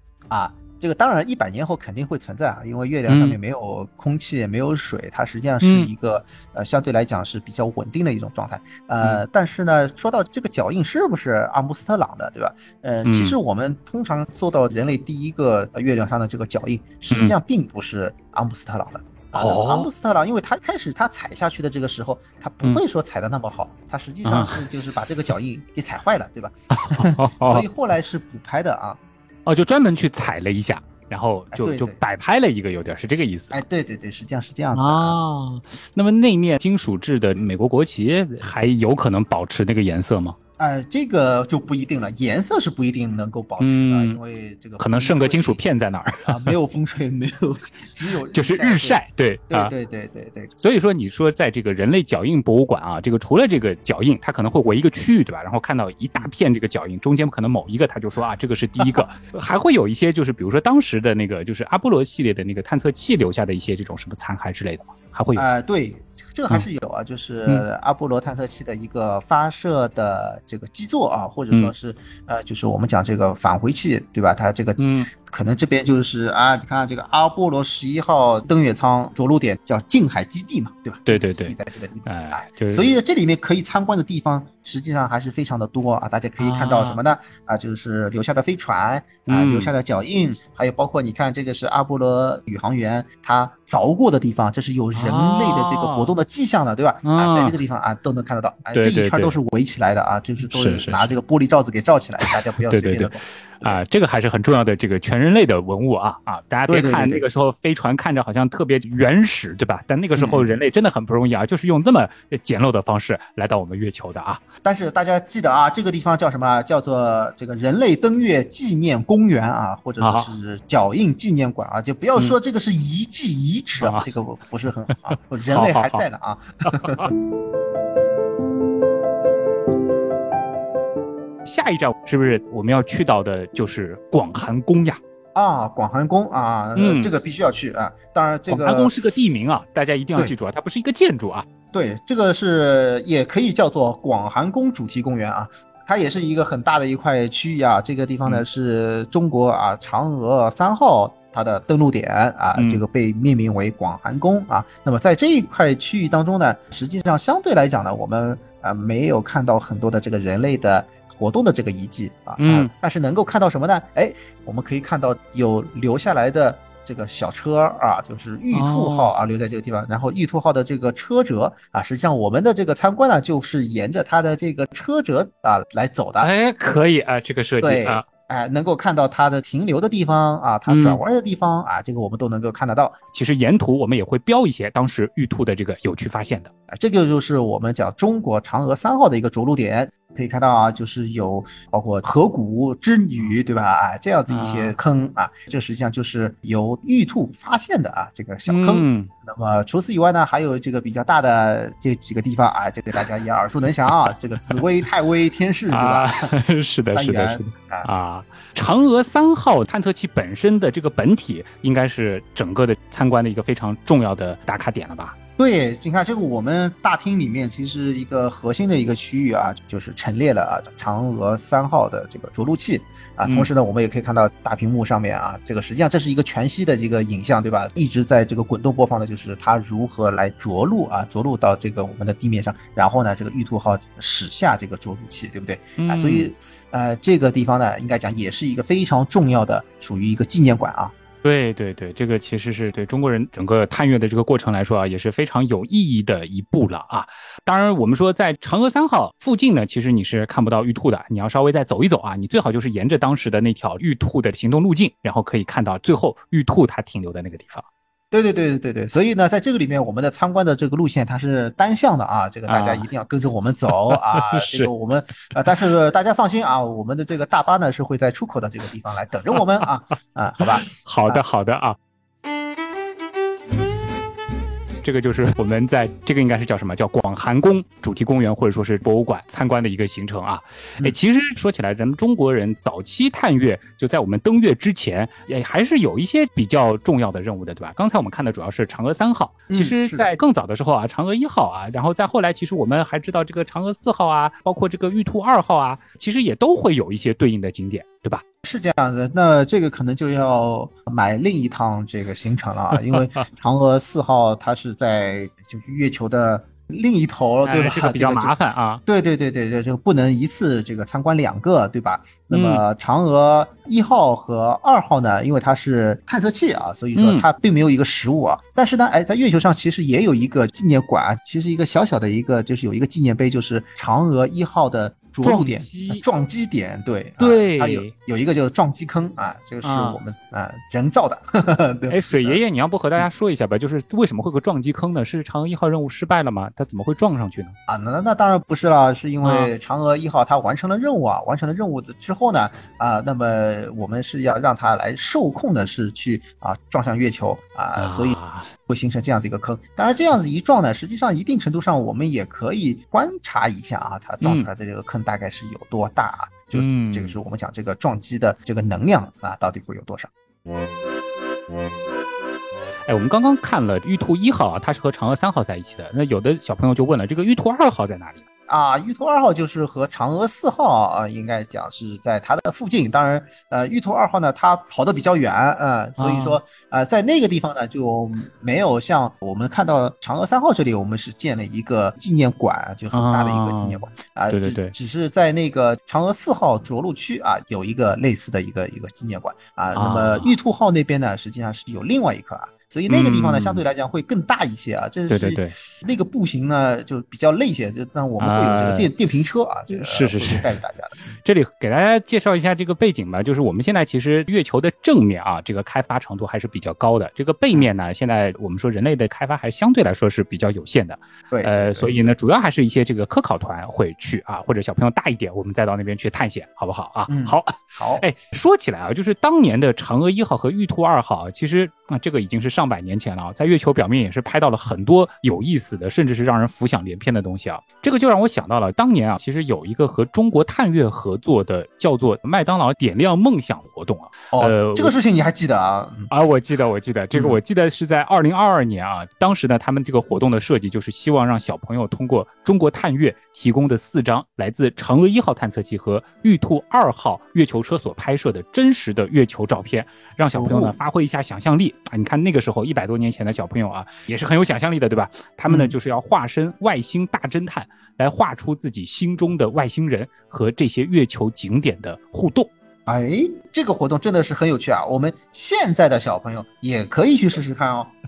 啊？这个当然，一百年后肯定会存在啊，因为月亮上面没有空气，没有水，它实际上是一个呃相对来讲是比较稳定的一种状态。呃，但是呢，说到这个脚印是不是阿姆斯特朗的，对吧？呃，其实我们通常做到人类第一个月亮上的这个脚印，实际上并不是阿姆斯特朗的。哦，阿姆斯特朗，因为他开始他踩下去的这个时候，他不会说踩的那么好，他实际上是就是把这个脚印给踩坏了，对吧？所以后来是补拍的啊。哦，就专门去踩了一下，然后就就摆拍了一个，有点是这个意思。哎，对对对，是这样是这样子啊。那么那面金属制的美国国旗还有可能保持那个颜色吗？哎，这个就不一定了，颜色是不一定能够保持的，因为这个可能剩个金属片在那儿啊，没有风吹，没有，只有就是日晒，对对对对对对。所以说，你说在这个人类脚印博物馆啊，这个除了这个脚印，它可能会围一个区域，对吧？然后看到一大片这个脚印，中间可能某一个他就说啊，这个是第一个，还会有一些就是比如说当时的那个就是阿波罗系列的那个探测器留下的一些这种什么残骸之类的吗？还会有？啊，对。这个还是有啊，就是阿波罗探测器的一个发射的这个基座啊，或者说是呃，就是我们讲这个返回器，对吧？它这个嗯。可能这边就是啊，你看这个阿波罗十一号登月舱着陆点叫近海基地嘛，对吧？对对对，在这个地方，哎，所以这里面可以参观的地方实际上还是非常的多啊。大家可以看到什么呢？啊，就是留下的飞船啊，留下的脚印，还有包括你看这个是阿波罗宇航员他凿过的地方，这是有人类的这个活动的迹象的，对吧？啊，在这个地方啊都能看得到，哎，这一圈都是围起来的啊，就是都是拿这个玻璃罩子给罩起来，大家不要随便的。啊，这个还是很重要的，这个全人类的文物啊啊！大家别看那个时候飞船看着好像特别原始，对吧？但那个时候人类真的很不容易啊，就是用那么简陋的方式来到我们月球的啊。但是大家记得啊，这个地方叫什么？叫做这个人类登月纪念公园啊，或者说是脚印纪念馆啊，就不要说这个是遗迹遗址啊，这个不是很好，人类还在呢啊。下一站是不是我们要去到的就是广寒宫呀？啊，广寒宫啊，嗯，这个必须要去啊。当然，这个广寒宫是个地名啊，大家一定要记住啊，它不是一个建筑啊。对，这个是也可以叫做广寒宫主题公园啊，它也是一个很大的一块区域啊。这个地方呢是中国啊嫦娥三号它的登陆点啊，这个被命名为广寒宫啊。那么在这一块区域当中呢，实际上相对来讲呢，我们啊没有看到很多的这个人类的。活动的这个遗迹啊，嗯，但是能够看到什么呢？哎，我们可以看到有留下来的这个小车啊，就是玉兔号啊，留在这个地方。然后玉兔号的这个车辙啊，实际上我们的这个参观呢，就是沿着它的这个车辙啊来走的。哎，可以啊，这个设计啊。哎，能够看到它的停留的地方啊，它转弯的地方啊，这个我们都能够看得到。其实沿途我们也会标一些当时玉兔的这个有趣发现的。啊这个就是我们讲中国嫦娥三号的一个着陆点。可以看到啊，就是有包括河谷之女，对吧？啊，这样子一些坑啊，这实际上就是由玉兔发现的啊，这个小坑。那么除此以外呢，还有这个比较大的这几个地方啊，这个大家也耳熟能详啊，这个紫薇、太微、天市，对吧？是的，是的，是的啊。嫦娥三号探测器本身的这个本体，应该是整个的参观的一个非常重要的打卡点了吧？对，你看这个我们大厅里面其实一个核心的一个区域啊，就是陈列了啊嫦娥三号的这个着陆器啊，同时呢，我们也可以看到大屏幕上面啊，这个实际上这是一个全息的这个影像，对吧？一直在这个滚动播放的就是它如何来着陆啊，着陆到这个我们的地面上，然后呢，这个玉兔号驶下这个着陆器，对不对？啊，所以呃，这个地方呢，应该讲也是一个非常重要的，属于一个纪念馆啊。对对对，这个其实是对中国人整个探月的这个过程来说啊，也是非常有意义的一步了啊。当然，我们说在嫦娥三号附近呢，其实你是看不到玉兔的，你要稍微再走一走啊。你最好就是沿着当时的那条玉兔的行动路径，然后可以看到最后玉兔它停留的那个地方。对对对对对对，所以呢，在这个里面，我们的参观的这个路线它是单向的啊，这个大家一定要跟着我们走 啊。这个我们啊，但是大家放心啊，我们的这个大巴呢是会在出口的这个地方来等着我们啊啊，好吧？好的好的啊。这个就是我们在这个应该是叫什么叫广寒宫主题公园或者说是博物馆参观的一个行程啊。哎，其实说起来，咱们中国人早期探月就在我们登月之前，也还是有一些比较重要的任务的，对吧？刚才我们看的主要是嫦娥三号，其实在更早的时候啊，嫦娥一号啊，然后再后来，其实我们还知道这个嫦娥四号啊，包括这个玉兔二号啊，其实也都会有一些对应的景点，对吧？是这样子，那这个可能就要买另一趟这个行程了啊，因为 嫦娥四号它是在就是月球的另一头，对吧？这个比 较麻烦啊。对对对对，对就不能一次这个参观两个，对吧？那么嫦娥一号和二号呢，因为它是探测器啊，所以说它并没有一个实物啊。但是呢，哎，在月球上其实也有一个纪念馆，其实一个小小的一个就是有一个纪念碑，就是嫦娥一号的。着陆点、撞击点，对对，它有有一个叫撞击坑啊，这个是我们啊人造的。哎，水爷爷，你要不和大家说一下吧？就是为什么会个撞击坑呢？是嫦娥一号任务失败了吗？它怎么会撞上去呢？啊，那那当然不是了，是因为嫦娥一号它完成了任务啊，完成了任务的之后呢，啊，那么我们是要让它来受控的是去啊撞向月球啊，所以。会形成这样子一个坑，当然这样子一撞呢，实际上一定程度上我们也可以观察一下啊，它撞出来的这个坑大概是有多大啊？就这个是我们讲这个撞击的这个能量啊，到底会有多少？哎，我们刚刚看了玉兔一号啊，它是和嫦娥三号在一起的，那有的小朋友就问了，这个玉兔二号在哪里？啊，玉兔二号就是和嫦娥四号啊，应该讲是在它的附近。当然，呃，玉兔二号呢，它跑得比较远，嗯，所以说，呃，在那个地方呢，就没有像我们看到嫦娥三号这里，我们是建了一个纪念馆，就很大的一个纪念馆啊。对对对。只是在那个嫦娥四号着陆区啊，有一个类似的一个一个纪念馆啊。那么玉兔号那边呢，实际上是有另外一颗啊。所以那个地方呢，相对来讲会更大一些啊。这是那个步行呢，就比较累些。就但我们会有这个电电瓶车啊，这个是是是带着大家的。这里给大家介绍一下这个背景吧，就是我们现在其实月球的正面啊，这个开发程度还是比较高的。这个背面呢，现在我们说人类的开发还相对来说是比较有限的。对，呃，所以呢，主要还是一些这个科考团会去啊，或者小朋友大一点，我们再到那边去探险，好不好啊？好，好。哎，说起来啊，就是当年的嫦娥一号和玉兔二号，其实啊，这个已经是上百年前了啊，在月球表面也是拍到了很多有意思的，甚至是让人浮想联翩的东西啊。这个就让我想到了当年啊，其实有一个和中国探月合作的叫做麦当劳点亮梦想活动啊。哦，这个事情你还记得啊？啊，我记得，我记得这个，我记得是在二零二二年啊。当时呢，他们这个活动的设计就是希望让小朋友通过中国探月提供的四张来自嫦娥一号探测器和玉兔二号月球车所拍摄的真实的月球照片，让小朋友呢发挥一下想象力啊。你看那个时候一百多年前的小朋友啊，也是很有想象力的，对吧？他们呢就是要化身外星大侦探，来画出自己心中的外星人和这些月球景点的互动。哎，这个活动真的是很有趣啊！我们现在的小朋友也可以去试试看哦。